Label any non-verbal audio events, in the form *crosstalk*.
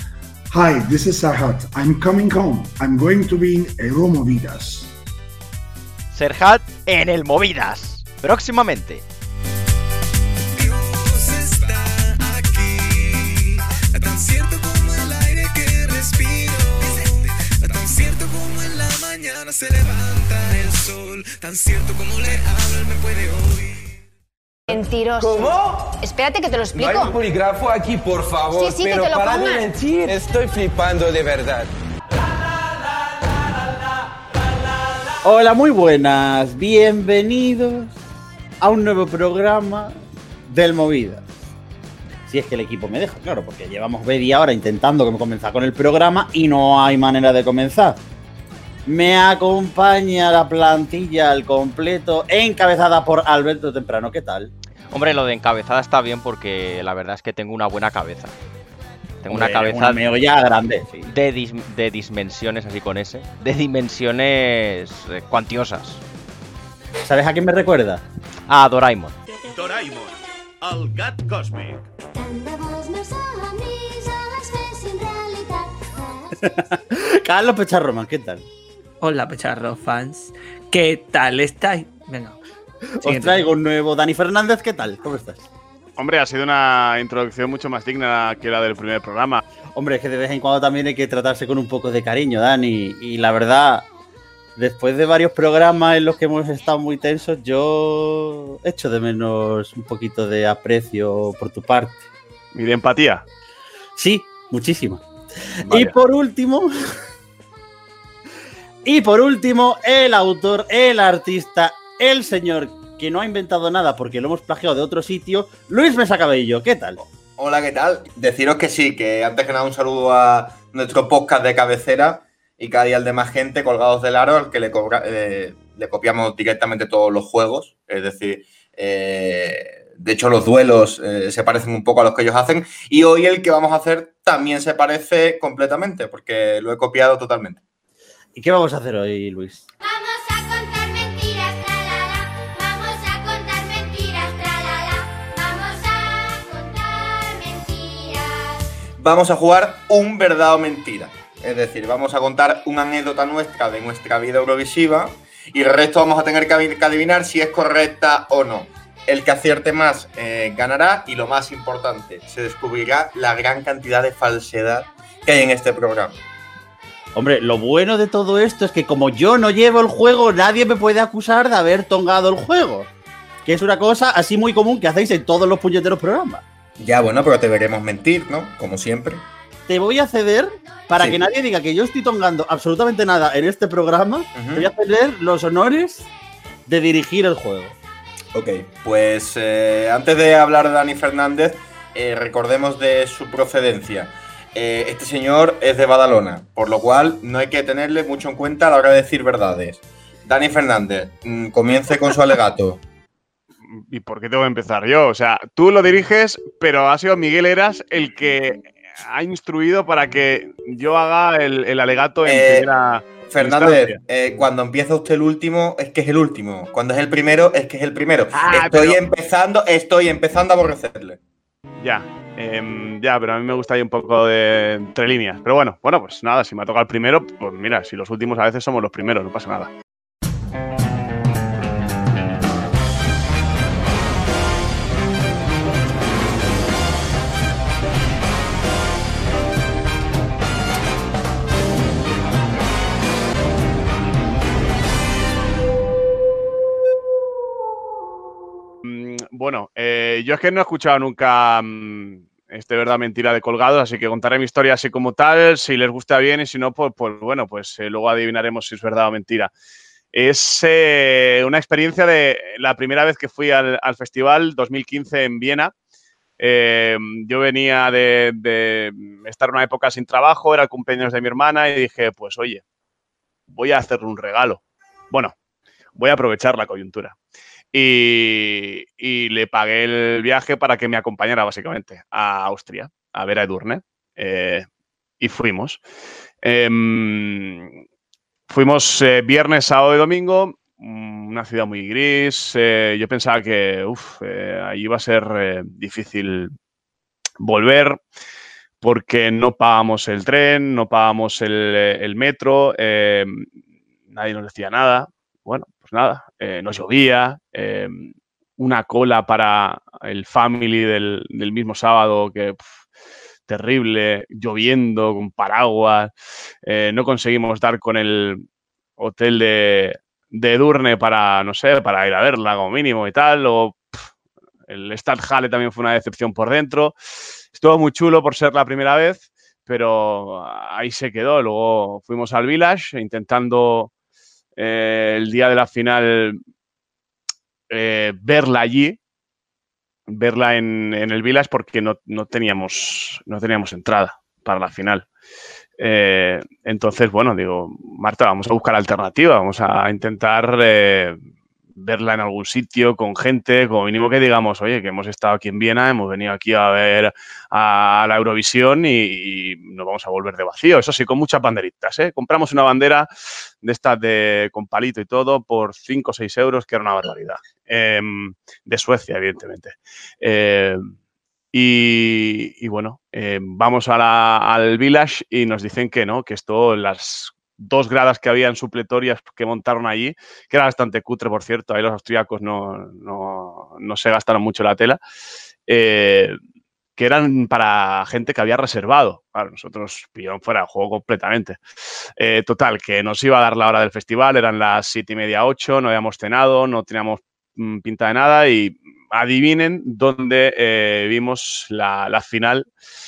Hi, this is Sarhat. I'm coming home. I'm going to be in Euromovidas. Serhat en el Movidas. Próximamente. Dios está aquí, tan cierto como el aire que respiro, tan cierto como en la mañana se levanta sol, tan cierto como le hablo él me puede oír. Mentiroso. ¿Cómo? Espérate que te lo No hay un explico. polígrafo aquí, por favor. Sí, sí, que pero te lo para de mentir. Estoy flipando de verdad. Hola, muy buenas. Bienvenidos a un nuevo programa del Movida. Si es que el equipo me deja, claro, porque llevamos media hora intentando comenzar con el programa y no hay manera de comenzar. Me acompaña la plantilla al completo, encabezada por Alberto Temprano. ¿Qué tal? Hombre, lo de encabezada está bien porque la verdad es que tengo una buena cabeza. Tengo una cabeza Una meolla grande, sí. de, dis- de dimensiones, así con ese, de dimensiones eh, cuantiosas. ¿Sabes a quién me recuerda? A Doraemon. Doraemon, el gat còsmic. *laughs* Carlos Pecharroman, ¿qué tal? Hola, Pecharro fans. ¿Qué tal estáis? Venga. Os traigo un nuevo Dani Fernández, ¿qué tal? ¿Cómo estás? Hombre, ha sido una introducción mucho más digna que la del primer programa. Hombre, es que de vez en cuando también hay que tratarse con un poco de cariño, Dani. Y la verdad, después de varios programas en los que hemos estado muy tensos, yo echo de menos un poquito de aprecio por tu parte. Y de empatía. Sí, muchísimo. Y por último. Y por último, el autor, el artista, el señor que no ha inventado nada porque lo hemos plagiado de otro sitio, Luis Mesa Cabello. ¿Qué tal? Hola, ¿qué tal? Deciros que sí, que antes que nada un saludo a nuestro podcast de cabecera y cada día el de más gente colgados del aro al que le, eh, le copiamos directamente todos los juegos. Es decir, eh, de hecho los duelos eh, se parecen un poco a los que ellos hacen y hoy el que vamos a hacer también se parece completamente porque lo he copiado totalmente. ¿Y qué vamos a hacer hoy, Luis? Vamos a contar mentiras, tralala. Vamos a contar mentiras, tralala. Vamos a contar mentiras. Vamos a jugar un verdad o mentira. Es decir, vamos a contar una anécdota nuestra de nuestra vida eurovisiva y el resto vamos a tener que adivinar si es correcta o no. El que acierte más eh, ganará y lo más importante, se descubrirá la gran cantidad de falsedad que hay en este programa. Hombre, lo bueno de todo esto es que como yo no llevo el juego, nadie me puede acusar de haber tongado el juego. Que es una cosa así muy común que hacéis en todos los puñeteros programas. Ya, bueno, pero te veremos mentir, ¿no? Como siempre. Te voy a ceder para Sí. que nadie diga que yo estoy tongando absolutamente nada en este programa. Ujú. Voy a ceder los honores de dirigir el juego. Ok, pues eh, antes de hablar de Dani Fernández, eh, recordemos de su procedencia. Eh, este señor es de Badalona, por lo cual no hay que tenerle mucho en cuenta a la hora de decir verdades. Dani Fernández, mm, comience con su alegato. ¿Y por qué tengo que empezar yo? O sea, tú lo diriges, pero ha sido Miguel Eras el que ha instruido para que yo haga el, el alegato en Eh, primera. Fernández, eh, cuando empieza usted el último, es que es el último. Cuando es el primero, es que es el primero. Ah, estoy pero- empezando, estoy empezando a aborrecerle. Ya, em, ya, pero a mí me gusta ahí un poco de entre líneas. Pero bueno, bueno, pues nada, si me ha tocado el primero, pues mira, si los últimos a veces somos los primeros, no pasa nada. Mm, Bueno, eh, yo es que no he escuchado nunca mm, este verdad mentira de colgados, así que contaré mi historia así como tal, si les gusta bien y si no, pues, pues bueno, pues eh, luego adivinaremos si es verdad o mentira. Es eh, una experiencia de la primera vez que fui al, al festival 2015 en Viena. Eh, yo venía de, de estar una época sin trabajo, era cumpleaños de mi hermana y dije, pues oye, voy a hacerle un regalo. Bueno, voy a aprovechar la coyuntura. Y, le pagué el viaje para que me acompañara básicamente a Austria, a ver a Edurne. eh, y fuimos. Em, fuimos eh, viernes, sábado y domingo. mm, Una ciudad muy gris. eh, yo pensaba que uf, ahí iba a ser difícil volver porque no pagamos el tren, no pagamos el, metro, eh, nadie nos decía nada. Bueno, pues nada, eh, nos llovía, eh, una cola para el family del, del mismo sábado que terrible, lloviendo, con paraguas, eh, no conseguimos dar con el hotel de, de Edurne para, no sé, para ir a verla como mínimo y tal, o el Stadthalle también fue una decepción por dentro. Estuvo muy chulo por ser la primera vez, pero ahí se quedó. Luego fuimos al Village intentando eh, el día de la final eh, verla allí, verla en, en el Village porque no, no teníamos, no teníamos entrada para la final. Eh, entonces, bueno, digo, Marta, vamos a buscar alternativa, vamos a intentar verla en algún sitio con gente, como mínimo que digamos, oye, que hemos estado aquí en Viena, hemos venido aquí a ver a la Eurovisión y, nos vamos a volver de vacío. Eso sí, con muchas banderitas, ¿eh? Compramos una bandera de estas de, con palito y todo por 5 o 6 euros, que era una barbaridad. Em, de Suecia, evidentemente. Eh, y, bueno, eh, vamos al Village y nos dicen que no, que esto, las dos gradas que habían supletorias que montaron allí, que era bastante cutre, por cierto, ahí los austríacos no, no, no se gastaron mucho la tela, eh, que eran para gente que había reservado. Claro, nosotros pillaron fuera de juego completamente. Eh, total, que nos iba a dar la hora del festival, eran las siete y media, ocho, no habíamos cenado, no teníamos mm, pinta de nada y adivinen dónde eh, vimos la, final